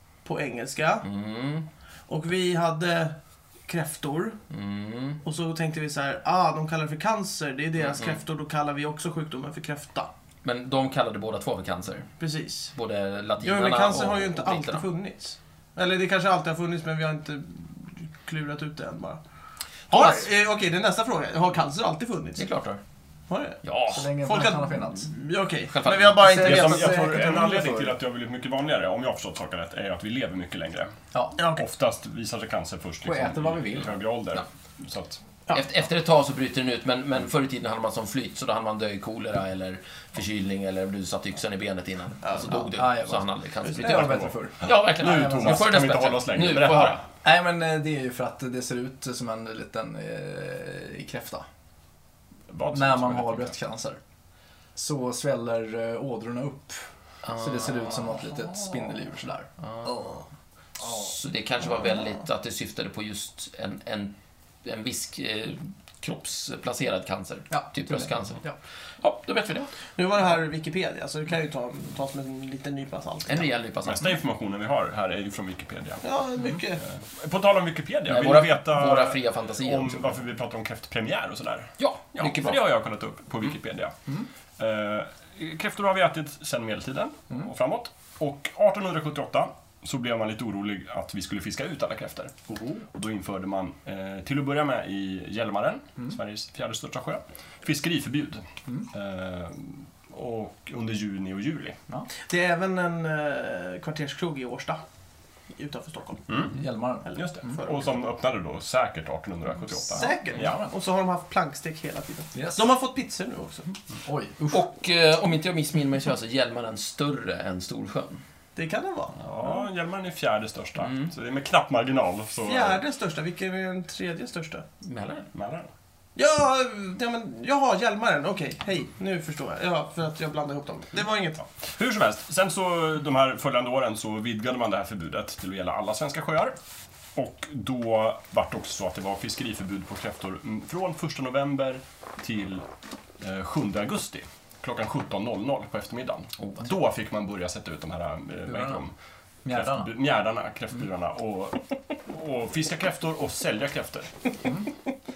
på engelska. mm, Och vi hade kräftor. mm. Och så tänkte vi så här, ah, de kallar det för cancer, det är Mm-hmm. deras kräftor, då kallar vi också sjukdomen för kräfta. Men de kallade båda två för cancer. Precis. Både Jo, latinarna men cancer och har ju inte och alltid britterna. funnits. Eller det kanske alltid har funnits, men vi har inte klurat ut det än bara. Har, eh, Thomas. okej, det är nästa fråga. Har cancer alltid funnits? Det är klart det har. Har det? Ja. Så länge Folk människan har- har Mm. funnits. Ja, okej. Självklart. Men vi har bara inte Det Det vet som, vetat. jag jag säkert om tror, en det anledning förut. till att det har blivit mycket vanligare, om jag har förstått saken rätt, är att vi lever mycket längre. Ja. Ja, okej. Oftast visar sig cancer först liksom Och äter vad vi i vill. högre ålder. Så att, Ja. Efter, efter ett tag så bryter den ut, men, men förr i tiden hade man som flytt, så då hade man dö i kolera eller förkylning eller du satte yxan i benet innan. Och så dog du, Ja, jag så vet. han aldrig Just cancer. Det var bättre förr. Ja, verkligen. nu Ja, Thomas, får det kan vi inte dess bättre. hålla oss längre. Nu, får Berätta. jag höra. Nej, men eh, det är ju för att det ser ut som en liten eh, kräfta. vad När som- man som- har bröstcancer. Så sväller eh, ådrorna upp. Så det ser ut som något litet spindeldjur sådär. Så det kanske var väldigt att det syftade på just en, en, en viss eh, kroppsplacerad cancer. typ bröstcancer. Ja. Ja, då vet vi det. Nu var det här Wikipedia, så det kan ju ta, tas med en liten nypa salt. En rejäl nypa salt. Mesta informationen vi har här är ju från Wikipedia. Ja, mycket. På tal om Wikipedia, Nej, vill Eh, våra- du veta våra fria fantasier om också. varför vi pratar om kräftpremiär och sådär? Mm. Ja, Ja, mycket för bra. det har jag kollat upp på Wikipedia. Eh, kräftor har vi ätit sedan medeltiden och framåt. Och 1878 så blev man lite orolig att vi skulle fiska ut alla kräftor. Och då införde man, eh, till att börja med i Hjälmaren, Sveriges fjärde största sjö, fiskeriförbud. Eh, och under juni och juli. Det är även en eh, kvarterskrog i Årsta. Utanför Stockholm. Mm. Hjälmaren. Eller? Just det. Och som öppnade då säkert 1878. Säkert. Ja. Och så har de haft plankstek hela tiden. Yes. De har fått pizzor nu också. Oj, usch. Och eh, om inte jag missminner mig så är alltså Hjälmaren större än Storsjön. Det kan det vara. Ja, Hjälmaren är fjärde största. Så det är med knapp marginal. Så... Fjärde största, vilken är den tredje största? Mälaren? Mälaren. Ja, ja men, jaha, Hjälmaren. Okej, hej. Nu förstår jag. Ja, för att jag blandade ihop dem. Det var inget. Hur som helst, sen så de här följande åren så vidgade man det här förbudet till att gälla alla svenska sjöar. Och då vart det också så att det var fiskeriförbud på kräftor mm, från 1 november till eh, 7 augusti klockan 17.00 på eftermiddagen. Oh, vad då fick man börja sätta ut de här eh, vad heter de? Mjärdarna. Kräftbu- mjärdarna, kräftburarna Mm. och, och fiska kräftor och sälja kräftor. Mm.